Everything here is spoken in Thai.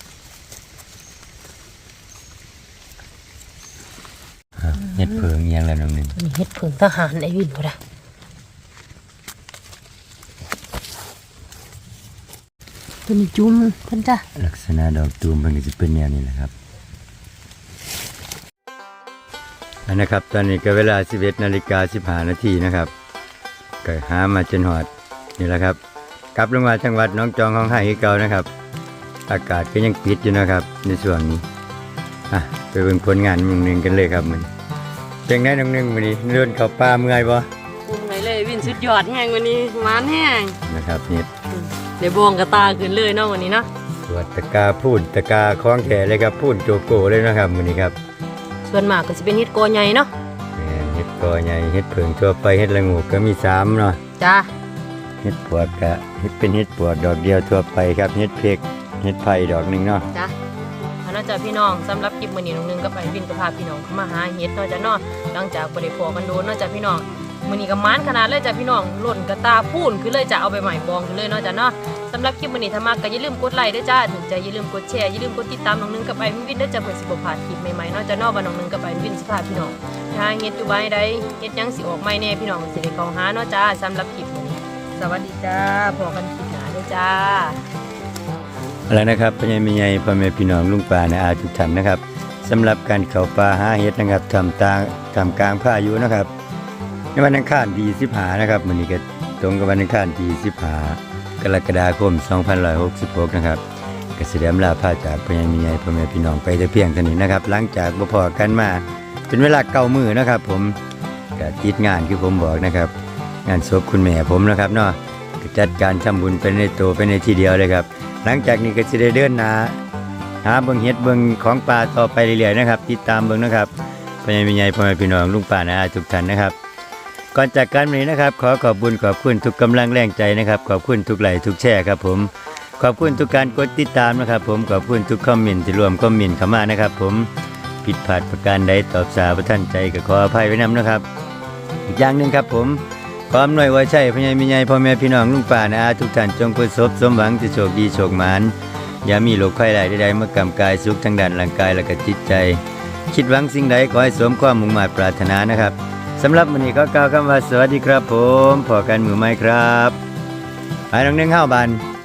ฮ็ดเพิงอิหยังแล้วน้องหนึงตัวนี้เฮ็ดเผิงทหารไอ้วินบ่ล่ะตัวนี้จุ่มเพิ่นจ้ะลักษณะดอกตูมมันก็จะเป็นแนวนี้แหละครับอันนะครับตอนนี้ก็เวลา 11นาฬิกา15นาทีนะครับก็หามาจนหอดนี่แหละครับกลับลงมาจังหวัดหน้องจองของไห้คือเก่านะครับ อากาศก็ยังปิดอยู่นะครับ ในช่วงนี้อะไปเบิ่งผลงานมึงหนึ่งกันเลยครับมัน เพียงได้น้องหนึ่งวันนี้เลื่อนเข้าป่าเมื่อยบ่ปุ่มไหนเลยวินสุดยอดแห้งวันนี้หวานแห้งนะครับนี่เดี๋ยวบวงกระตาขึ้นเลยเนาะวันนี้เนาะตรวจตะกาพูดตะกาคล้องแขนเลยครับพูดโจโกเลยนะครับวันนี้ครับส่วนมากก็สิเป็นเฮ็ดโกอใหญ่เนาะแม่นเห็ดกอใหญ่เห็ดเผิงทั่วไปเห็ดละงูก็มีสามเนาะจ้าเห็ดปวดกะเห็ดเป็นเห็ดปวดดอกเดียวทั่วไปครับเห็ดเพกเห็ดไผ่ดอกหนึ่งเนาะจ้าเอาเนะจ้ะพี่น้องสำหรับคลิปมื้อนี้น้องหนึงก็ไปวินก็พาพี่น้องเข้ามาหาเฮ็ดเนาะจ้ะเนาะหลังจากบ่ได้พอกันโดนเนาะจ้ะพี่น้องมื้อนี้ก็มานขนาดเลยจ้ะพี่น้องหล่นกระตาพูนคือเลยจะเอาไปใหม่บองเลยเนาะจ้ะเนาะสำหรับคลิปมื้อนี้ถ้ามักก็อย่าลืมกดไลค์ด้วยจ้าถึงใจอย่าลืมกดแชร์อย่าลืมกดติดตามน้องหนึงกับไปวินด้วยจ้ะเพื่อสิบ่พลาดคลิปใหม่ๆเนาะจ้ะเนาะว่าน้องหนึงกับไปวินสิพาพี่น้องหาเฮ็ดอยู่ไว้ใดเฮ็ดหยังสิออกใหม่แน่พี่น้องสิได้เข้าหาเนาะจ้าสำหรับคลิปมือนี้สวัสดีจ้าพบกันคลิปหน้าเด้อจ้า อะไรนะครับพญ่แม่ใหญ่พ่อแม่พี่น้องลุงป่าในอาทุกท่านนะครับสำหรับการเข้าป่าหาเห็ดนะครับทำตาทำกลางพายุนะครับในวันอังคารที่15นะครับวันนี้ก็ตรงกับวันอังคารที่15กรกฎาคม2566นะครับก็แสดงลาพาจากพญ่แม่ใหญ่พ่อแม่พี่น้องไปแต่เพียงเท่านี้นะครับหลังจากบ่พอกันมาเป็นเวลาเก้ามือนะครับ ผมก็ติดงานคือผมบอกนะครับ งานศพคุณแม่ผมนะครับเนาะจัดการทำบุญไปในตัวไปในที่เดียวเลยครับ หลังจากนี้ก็จะได้เดินหนาหาเบิ่งเฮ็ดเบิ่งของป่าต่อไปเรื่อยๆนะครับ ติดตามเบิ่งนะครับพ่อใหญ่แม่ใหญ่พ่อแม่พี่น้องลุงป่านะทุกท่านนะครับ ก่อนจากการวันนี้นะครับ ขอขอบคุณขอบคุณทุกกำลังแรงใจนะครับ ขอบคุณทุกไหลทุกแชร์ครับผม ขอบคุณทุกการกดติดตามนะครับ ผมขอบคุณทุกคอมเมนต์ที่รวมคอมเมนต์เข้ามานะครับ ผมผิดพลาดประการใดตอบสาประท่านใจก็ขออภัยไว้นำนะครับ อีกอย่างหนึ่งครับผม ความหน่วยไว้ใช่พ่อใหญ่ม่ใหญ่พ่อแม่พี่น้องลุงป่านะทุกท่านจงประสบสมหวังจะโชคดีโชคหมานอย่ามีโรคไข้ใดใดๆเมื่อกำกายสุขทั้งด้านร่างกายและก็จิตใจ คิดหวังสิ่งใดขอให้สมความมุ่งมา่ปรารถนานะครับสำหรับวันนี้ก็กล่าวคำว่าสวัสดีครับผมพอกันมือไม้ครับไปน้องเน่งห้าวบาน